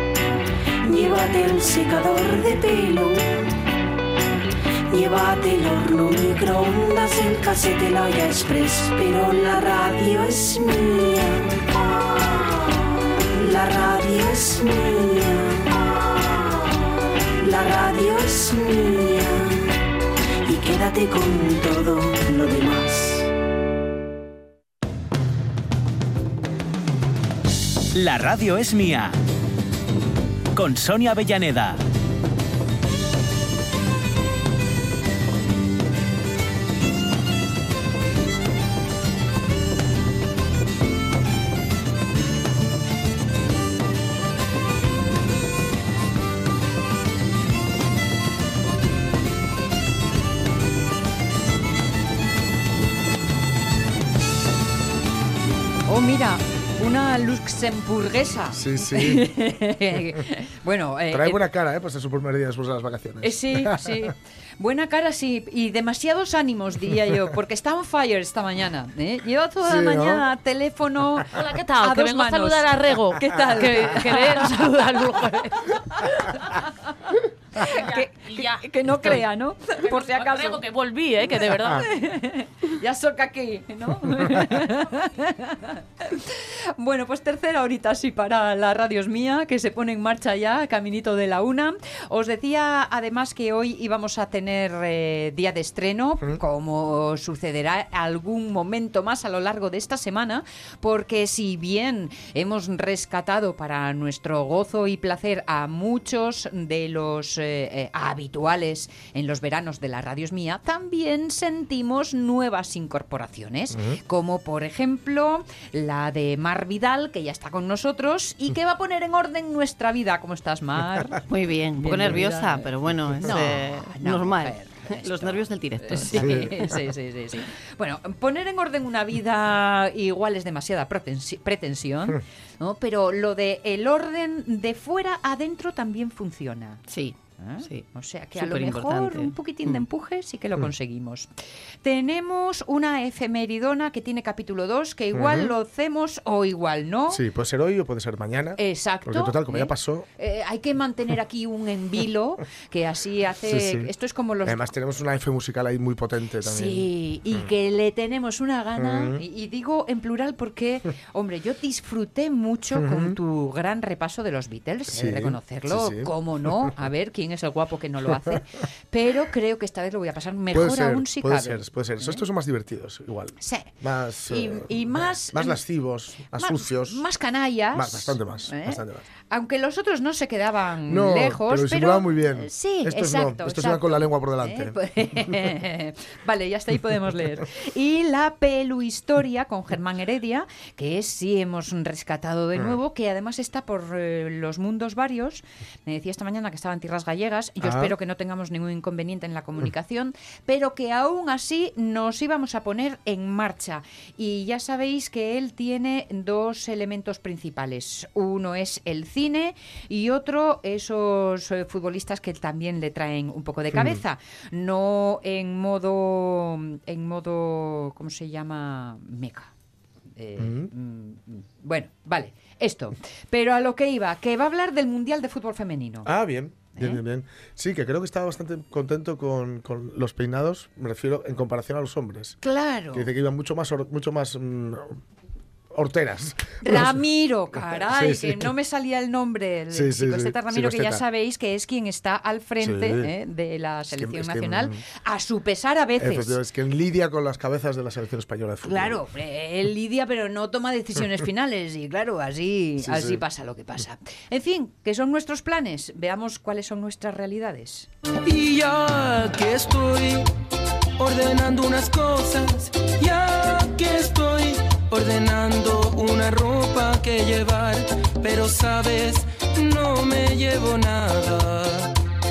Llévate el secador de pelo. Llévate el horno, microondas, el casete, la olla express, pero la radio es mía. La radio es mía. La radio es mía. Y quédate con todo lo demás. La radio es mía. Con Sonia Avellaneda. Una luxemburguesa. Sí, sí. bueno, eh, Trae eh, buena cara, ¿eh? Pues es super medida después de las vacaciones. eh, sí, sí. Buena cara, sí. Y demasiados ánimos, diría yo, porque está on fire esta mañana. ¿eh? Lleva toda Sí, la ¿no? mañana teléfono. Hola, ¿qué tal? A que dos vengo manos. a saludar a Rego. ¿Qué tal? Que, que al. que, Y ya. que- que no crea, ¿no? Por si acaso. Rego, que volví, ¿eh? Que de verdad. Ya soca aquí, ¿no? bueno, pues tercera horita sí para la Radios Mía, que se pone en marcha ya, caminito de la una. Os decía además que hoy íbamos a tener eh, día de estreno, como sucederá algún momento más a lo largo de esta semana, porque si bien hemos rescatado para nuestro gozo y placer a muchos de los eh, eh, habituales en los veranos de la Radios Mía, también sentimos nuevas incorporaciones, como por ejemplo la de Mar Vidal, que ya está con nosotros y que va a poner en orden nuestra vida. ¿Cómo estás, Mar? Muy bien, un poco nerviosa, pero bueno, es No, eh, no, normal. Los nervios del directo. Sí, sí, sí, sí, sí. Bueno, poner en orden una vida igual es demasiada pretensi- pretensión, ¿no? pero lo de el orden de fuera adentro también funciona. Sí, ¿eh? sí. O sea que a lo mejor un poquitín de Mm. empuje sí que lo conseguimos. Tenemos una efemeridona que tiene capítulo 2, que igual Ujú. lo hacemos o igual no. Sí, puede ser hoy o puede ser mañana. Exacto. Porque total, como ¿eh? ya pasó. Eh, hay que mantener aquí un envilo que así hace. Sí, sí. Esto es como los Además, tenemos una F musical ahí muy potente también. Sí, y Mm. que le tenemos una gana, Mm. y, y digo en plural porque, hombre, yo disfruté mucho con tu gran repaso de los Beatles, Sí, reconocerlo, cómo no, a ver quién es el guapo que no lo hace, pero creo que esta vez lo voy a pasar mejor Puede ser, aún si puede cabe. ser, puede ser. Estos son más divertidos, igual. Sí. Más, Y- eh, y más- Más lascivos, más, sucios. Más canallas. Más, bastante más, ¿eh? bastante más. Aunque los otros no se quedaban No, lejos. pero disimulaban muy bien. Sí, Estos exacto. no, estos exacto. con la lengua por delante. ¿Eh? Pues- vale, ya hasta ahí podemos leer. Y la pelu historia con Germán Heredia, que sí hemos rescatado Mm. de nuevo, que además está por eh, los mundos varios. Me decía esta mañana que estaba en tierras gallegas. Yo Ah. espero que no tengamos ningún inconveniente en la comunicación, pero que aún así nos íbamos a poner en marcha. Y ya sabéis que él tiene dos elementos principales. Uno es el cine y otro esos eh, futbolistas que también le traen un poco de cabeza. No en modo, en modo, ¿cómo se llama? Meca. Eh, mm, bueno, vale, esto. Pero a lo que iba, que va a hablar del Mundial de Fútbol Femenino. Ah, bien. Bien, ¿Eh? bien, bien. Sí, que creo que estaba bastante contento con, con los peinados, me refiero en comparación a los hombres. Claro. Que dice que iban mucho más, mucho más mm, horteras. Ramiro, caray, Sí, sí. que no me salía el nombre. El Sí, sí, chico sí. este Ramiro, que ya sabéis que es quien está al frente Sí. eh, de la que- selección es que, nacional, a su pesar a veces. Es que lidia con las cabezas de la selección española de fútbol. Claro, él lidia, pero no toma decisiones finales. Y claro, así, Sí, así sí. pasa lo que pasa. En fin, ¿qué son nuestros planes? Veamos cuáles son nuestras realidades. Y ya que estoy ordenando unas cosas, ya que estoy ordenando una ropa que llevar, pero sabes, no me llevo nada,